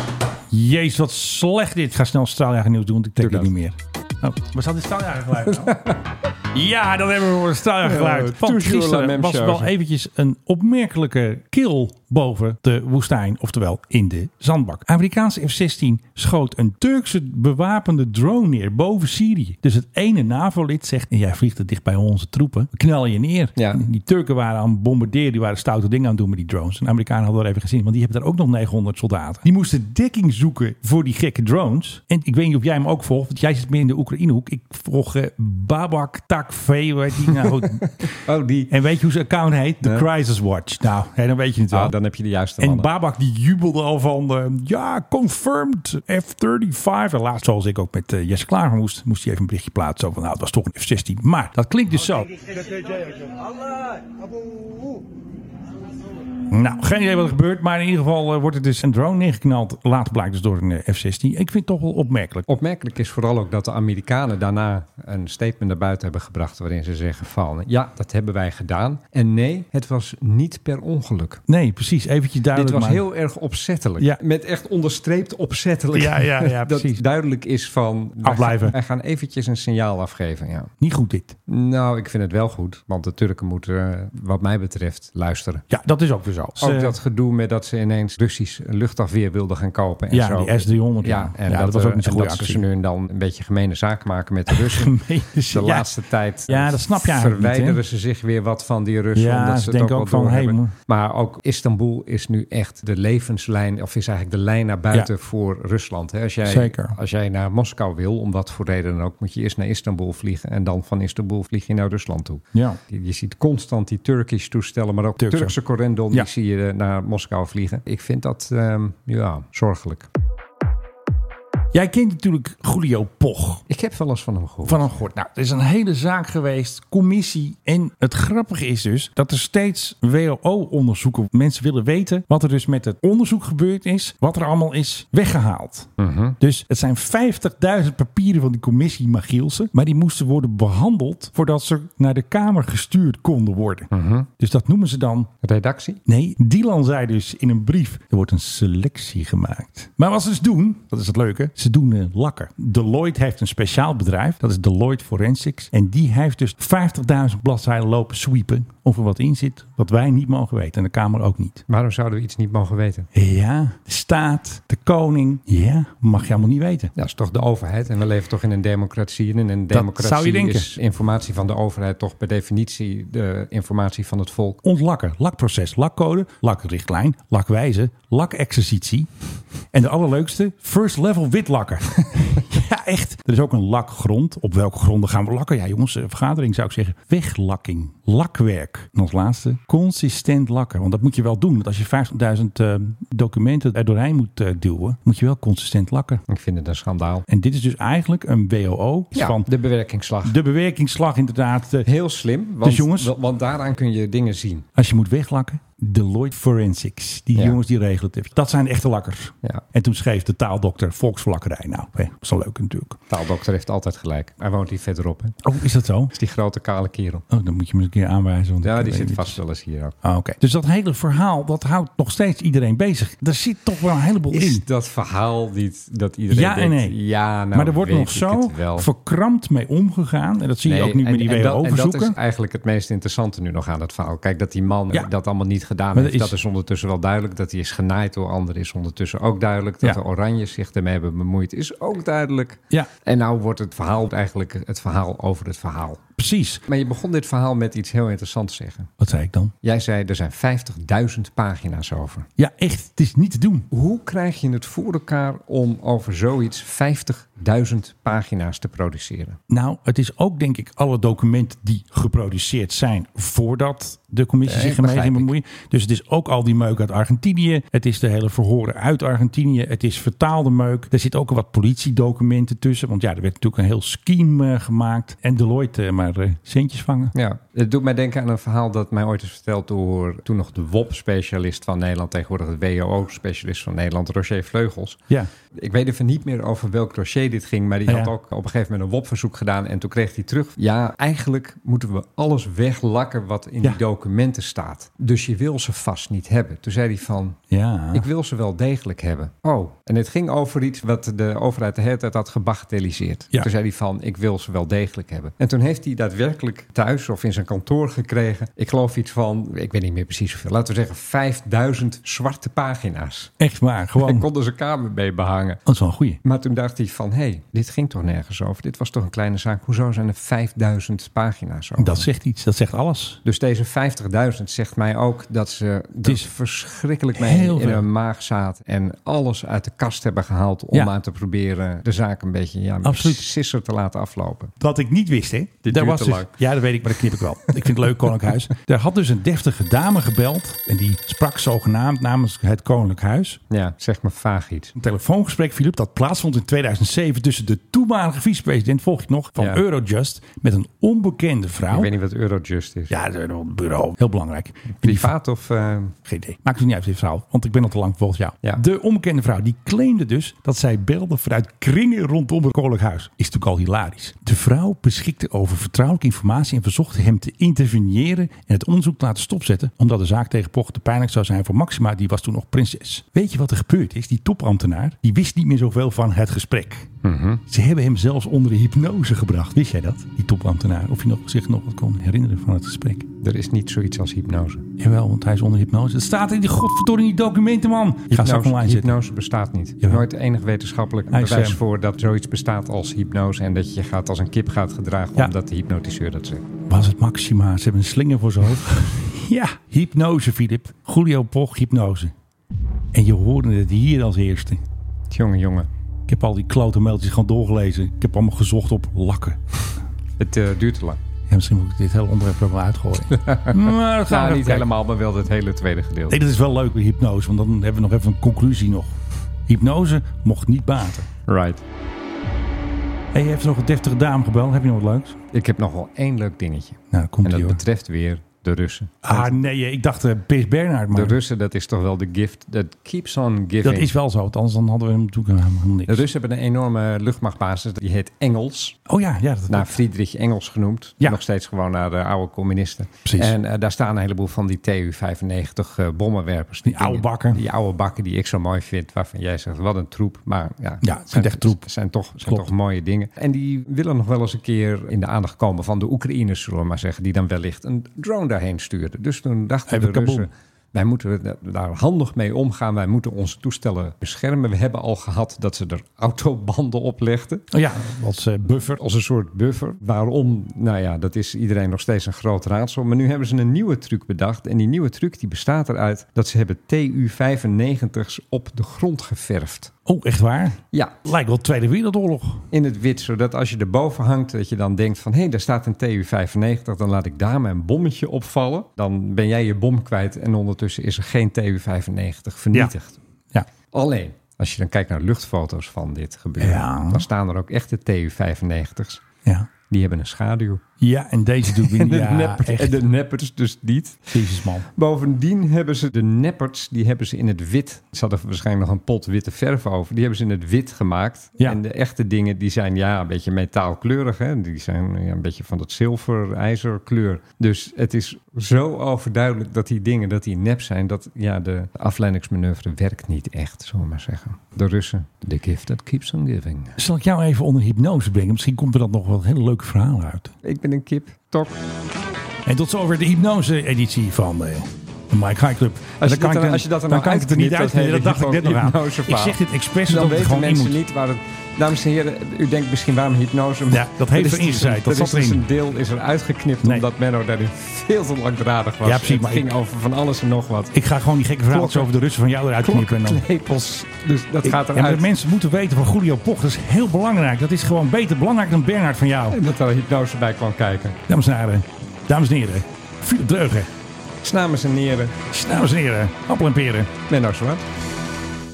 Jezus, wat slecht dit. Ik ga snel straaljager nieuws doen, want ik trek Doe het niet meer. Oh, maar zat dit straaljager geluid nou? ja, dan hebben we voor het straaljager geluid. Eh, Van toujours la gisteren même was chose. wel eventjes een opmerkelijke kill boven de woestijn. Oftewel in de zandbak. Amerikaanse F-16 schoot een Turkse bewapende drone neer boven Syrië. Dus het ene NAVO-lid zegt, jij vliegt er dicht bij onze troepen. We knallen je neer. Ja. Die Turken waren aan het bombarderen, die waren stoute dingen aan het doen met die drones. En de Amerikanen hadden dat even gezien, want die hebben daar ook nog 900 soldaten. Die moesten dekking zoeken voor die gekke drones. En ik weet niet of jij hem ook volgt, want jij zit meer in de Oekraïnehoek. Ik volg eh, Babak Takvee, hoe heet die nou? goed. Oh, die. en weet je hoe zijn account heet? The Crisis Watch. Nou, hè, dan weet je het wel. Ah, dan heb je de juiste En mannen. Babak die jubelde al van, eh, ja, confirmed F-35. En laatst, zoals ik ook met eh, Jesse Klaver moest, moest hij even een berichtje plaatsen. Van, nou, het was toch een F-16. Maar dat klinkt dus zo. Nou, geen idee wat er gebeurt, maar in ieder geval eh, wordt het dus een drone neergeknald. Later blijkt dus door een eh, F-16. Ik vind het toch wel opmerkelijk. Opmerkelijk is vooral ook dat de Amerikanen daarna een statement naar buiten hebben gebracht waarin ze zeggen van ja, dat hebben wij gedaan. En nee, het was niet per ongeluk. Nee, precies. Eventjes Dit duidelijk. was maar- heel erg opzettelijk. Ja. Met echt onderstreept opzettelijk. Ja, ja, ja, dat precies. duidelijk is van... wij Afblijven. gaan- Wij gaan eventjes een signaal afgeven, ja. Niet goed dit. Nou, ik vind het wel goed. Want de Turken moeten, eh, wat mij betreft, luisteren. Ja, dat is ook weer zo. Dus, eh, Ook Ze- dat gedoe met dat ze ineens Russisch luchtafweer wilden gaan kopen. En Ja, zo. die S-300, ja. eh, Ja, en Ja, dat, was ook niet zo'n goede Dat actie. ze nu en dan een beetje gemene zaak maken met de Russen. Gemeente- De ja. laatste tijd Ja, dat snap je eigenlijk niet, hè? verwijderen ze zich weer wat van die Russen. Ja, omdat ze ze denken het ook ook, wel van, hey, doorhebben. moe. Maar ook Istanbul is nu echt de levenslijn, of is eigenlijk de lijn naar buiten Ja. voor Rusland. hè. Als jij, Zeker. als jij naar Moskou wil, om wat voor reden dan ook, moet je eerst naar Istanbul vliegen. En dan van Istanbul vlieg je naar Rusland toe. Ja. Je, je ziet constant die Turkish toestellen, maar ook Turkse. Turkse, correndon, Ja. die zie je eh, naar Moskou vliegen. Ik vind dat ehm, ja, zorgelijk. Jij kent natuurlijk Julio Poch. Ik heb wel eens van hem gehoord. Van een gort. Nou, er is een hele zaak geweest, commissie. En het grappige is dus dat er steeds WLO-onderzoeken. Mensen willen weten wat er dus met het onderzoek gebeurd is. Wat er allemaal is weggehaald. Dus het zijn 50.000 papieren van die commissie Magielsen. Maar die moesten worden behandeld voordat ze naar de Kamer gestuurd konden worden. Dus dat noemen ze dan Redactie? Nee, Dylan zei dus in een brief: er wordt een selectie gemaakt. Maar wat ze dus doen, dat is het leuke, ze doen eh, lakken. Deloitte heeft een speciaal bedrijf, dat is Deloitte Forensics. En die heeft dus 50.000 bladzijden lopen sweepen of er wat in zit wat wij niet mogen weten en de Kamer ook niet. Waarom zouden we iets niet mogen weten? Ja, de staat, de koning, ja, mag je allemaal niet weten. Ja, dat is toch de overheid. En we leven toch in een democratie. En in een democratie zou je denken. is informatie van de overheid toch per definitie de informatie van het volk. Ontlakken, lakproces, lakcode, lakrichtlijn, lakwijze, lakexercitie. En de allerleukste, first level witlakken. ja, echt. Er is ook een lakgrond. Op welke gronden gaan we lakken? Ja, jongens, eh, vergadering zou ik zeggen. Weglakking, lakwerk. En als laatste, consistent lakken. Want dat moet je wel doen. Want als je 50.000 eh, documenten er doorheen moet eh, duwen, moet je wel consistent lakken. Ik vind het een schandaal. En dit is dus eigenlijk een WOO Ja, van de bewerkingsslag. de bewerkingsslag inderdaad. eh, Heel slim. Want, Dus jongens- wa- want daaraan kun je dingen zien. Als je moet weglakken, Deloitte Forensics. Die Ja. jongens die regelen het. even. Dat zijn de echte lakkers. Ja. En toen schreef de taaldokter volksvlakkerij. Nou, hè, dat is wel leuk natuurlijk. Taaldokter heeft altijd gelijk. Hij woont hier verderop. Hè? Oh, is dat zo? Is die grote kale kerel. Oh, dan moet je me eens een keer aanwijzen. Want Ja, ik die weet zit niet. vast wel eens hier ook. Ah, Oké. Dus dat hele verhaal, dat houdt nog steeds iedereen bezig. Er zit toch wel een heleboel in. Is dat verhaal niet dat iedereen ja en denkt... nee. Ja, nou maar er wordt weet nog ik zo het wel. verkrampt mee omgegaan. En dat zie je Nee, ook nu met die en dat- en WHO-verzoeken. dat is eigenlijk het meest interessante nu nog aan het verhaal. Kijk, dat die man Ja. dat allemaal niet gedaan Maar heeft, dat is- dat is ondertussen wel duidelijk. Dat hij is genaaid door anderen is ondertussen ook duidelijk. Dat Ja. de Oranjes zich ermee hebben bemoeid is ook duidelijk. Ja. En nou wordt het verhaal eigenlijk het verhaal over het verhaal. Precies. Maar je begon dit verhaal met iets heel interessants zeggen. Wat zei ik dan? Jij zei, er zijn 50.000 pagina's over. Ja, echt. Het is niet te doen. Hoe krijg je het voor elkaar om over zoiets 50.000 duizend pagina's te produceren. Nou, het is ook denk ik alle documenten die geproduceerd zijn voordat de commissie Nee, zich ermee ging Eh, begrijp bemoeien. Dus het is ook al die meuk uit Argentinië. Het is de hele verhoren uit Argentinië. Het is vertaalde meuk. Er zit ook wat politiedocumenten tussen. Want ja, er werd natuurlijk een heel scheme eh, gemaakt. En Deloitte eh, maar eh, centjes vangen. Ja, het doet mij denken aan een verhaal dat mij ooit is verteld door toen nog de WOP-specialist van Nederland, tegenwoordig de WOO-specialist van Nederland, Roger Vleugels. Ja. Ik weet even niet meer over welk dossier dit ging, maar die Ja. had ook op een gegeven moment een WOP-verzoek gedaan en toen kreeg hij terug. Ja, eigenlijk moeten we alles weglakken wat in die documenten staat. Dus je wil ze vast niet hebben. Toen zei hij van, Ja. ik wil ze wel degelijk hebben. Oh, en het ging over iets wat de overheid de hele tijd had gebagatelliseerd. Ja. Toen zei hij van, ik wil ze wel degelijk hebben. En toen heeft hij daadwerkelijk thuis of in zijn kantoor gekregen... ik geloof iets van, ik weet niet meer precies hoeveel... laten we zeggen 5000 zwarte pagina's. Echt waar, gewoon. Hij kon er zijn kamer mee behangen. Dat is wel een goeie. Maar toen dacht hij van, hé, hey, dit ging toch nergens over? Dit was toch een kleine zaak? Hoezo zijn er 5000 pagina's over? Dat zegt iets, dat zegt alles. Dus deze 50.000 zegt mij ook dat ze er is verschrikkelijk mee heel in veel. hun maag zaten. En alles uit de kast hebben gehaald om Ja. aan te proberen de zaak een beetje ja, met Absoluut. sisser te laten aflopen. Wat ik niet wist, hè? Dit Daar duurt te dus- lang. Ja, dat weet ik, maar dat knip ik wel. ik vind het leuk, Koninklijk Huis. Daar had dus een deftige dame gebeld. En die sprak zogenaamd namens het Koninklijk Huis. Ja, zeg maar vaag iets. Een telefoongesprek, Filip, dat plaatsvond in 2007 tussen de toenmalige vicepresident, volg je het nog, van Ja. Eurojust. Met een onbekende vrouw. Ik weet niet wat Eurojust is. Oh. Ja, een bureau. Heel belangrijk. Privaat of... eh, Geen idee. Maakt het niet uit, dit verhaal. Want ik ben al te lang volgens jou. De onbekende vrouw, die claimde dus dat zij belde vanuit kringen rondom het koninklijk huis. Is natuurlijk al hilarisch. De vrouw beschikte over vertrouwelijke informatie en verzocht hem te interveneren en het onderzoek te laten stopzetten. Omdat de zaak tegen Poch te pijnlijk zou zijn voor Maxima, die was toen nog prinses. Weet je wat er gebeurd is? Die topambtenaar, die wist niet meer zoveel van het gesprek. Ze hebben hem zelfs onder de hypnose gebracht. Wist jij dat? Die topambtenaar. Of je nog, zich nog wat kon herinneren van het gesprek. Er is niet zoiets als hypnose. Jawel, want hij is onder hypnose. Het staat in die godverdorie in die documenten, man. Ik ga Hypnose, straks online zitten. hypnose bestaat niet. Jawel. Nooit enig wetenschappelijk Hij is, bewijs eh, voor dat zoiets bestaat als hypnose. En dat je gaat als een kip gaat gedragen Ja. omdat de hypnotiseur dat zegt. Was het Maxima? Ze hebben een slinger voor zijn hoofd. ja, hypnose, Filip. Julio Poch, hypnose. En je hoorde het hier als eerste. Jongen, jongen. Ik heb al die klote mailtjes gewoon doorgelezen. Ik heb allemaal gezocht op lakken. Het eh, duurt te lang. Ja, misschien moet ik dit hele onderwerp er wel uitgooien. maar dat gaan we even Nou, niet kijken. helemaal, maar wel het hele tweede gedeelte. Nee, dat is wel leuk bij hypnose, want dan hebben we nog even een conclusie nog. Hypnose mocht niet baten. Right. Hey, je hebt nog een deftige dame gebeld. Heb je nog wat leuks? Ik heb nog wel één leuk dingetje. Nou, komt en dat ie, hoor. betreft weer de Russen. Ah, nee, ik dacht eh Pis Bernhard. De Maar Russen, dat is toch wel de gift that keeps on giving. dat is wel zo, want anders dan hadden we hem natuurlijk eh, helemaal niks. De Russen hebben een enorme luchtmachtbasis, die heet Engels. Oh ja, ja dat Naar Friedrich Engels genoemd. Ja. Nog steeds gewoon naar de oude communisten. Precies. En eh, daar staan een heleboel van die TU-95 eh, bommenwerpers. Die oude dingen- bakken. Die oude bakken die ik zo mooi vind. Waarvan jij zegt, wat een troep. Maar ja, Ja, het zijn echt troep. Zijn toch, zijn Klopt. toch mooie dingen. En die willen nog wel eens een keer in de aandacht komen van de Oekraïners, zullen we maar zeggen. Die dan wellicht een drone daarheen stuurden. Dus toen dachten Even de kaboom. Russen... Wij moeten da- daar handig mee omgaan. Wij moeten onze toestellen beschermen. We hebben al gehad dat ze er autobanden op legden Oh ja, als eh, buffer. als een soort buffer. Waarom? Nou ja, dat is iedereen nog steeds een groot raadsel. Maar nu hebben ze een nieuwe truc bedacht. En die nieuwe truc die bestaat eruit dat ze hebben TU-95's op de grond geverfd. Oh, echt waar? Ja, Lijkt wel Tweede Wereldoorlog. in het wit, zodat als je erboven hangt, dat je dan denkt van... hé, daar staat een TU-95, dan laat ik daar mijn bommetje opvallen. Dan ben jij je bom kwijt en ondertussen is er geen TU-95 vernietigd. Ja. Alleen, als je dan kijkt naar luchtfoto's van dit gebeuren... Ja. dan staan er ook echte TU-95's. Ja. Die hebben een schaduw. Ja, en deze doet weer En niet. de, Ja, neppers, en echt. de neppers dus niet. Jezus, man. Bovendien hebben ze de neppers, die hebben ze in het wit. Ze hadden waarschijnlijk nog een pot witte verf over. Die hebben ze in het wit gemaakt. Ja. En de echte dingen, die zijn ja, een beetje metaalkleurig. Hè? Die zijn ja, een beetje van dat zilver, ijzerkleur. Dus het is zo overduidelijk dat die dingen, dat die nep zijn. Dat ja, de afleidingsmanoeuvre werkt niet echt, zullen we maar zeggen. De Russen, the gift that keeps on giving. Zal ik jou even onder hypnose brengen? Misschien komt er dan nog wel een hele leuke verhaal uit. Ik ben een kip, toch? En tot zover de hypnose-editie van eh, De Mike High Club. Als Dan kan je, dat ik dan, dan- als je dat dan, dan nou kan ik het er niet uitknipt, uitknippen. Dat hele dacht ik net nog aan. hypnoseverhaal, Ik zeg dit expres, Dan omdat het weten gewoon in mensen moet. niet waar het... Dames en heren, u denkt misschien waarom hypnose... maar Ja, dat heeft is erin dus- gezaaid, dat is zat dus erin. een deel is er uitgeknipt omdat Menno daarin veel te langdradig was. Ja, precies, Het maar ging ik- over van alles en nog wat. Ik ga gewoon die gekke verhaaltjes Klokken. over de Russen van jou eruit knippen. En dan... Klepels, dus dat Ik- gaat ja, maar eruit. de mensen moeten weten van Julio Poch. Dat is heel belangrijk. Dat is gewoon beter belangrijk dan Bernhard van jou. En dat er hypnose bij kwam kijken. Dames en heren. Dames en heren. Philip Dreugen. Snames Dus en heren. Dames en heren. Appel en peren. Menno Zwart.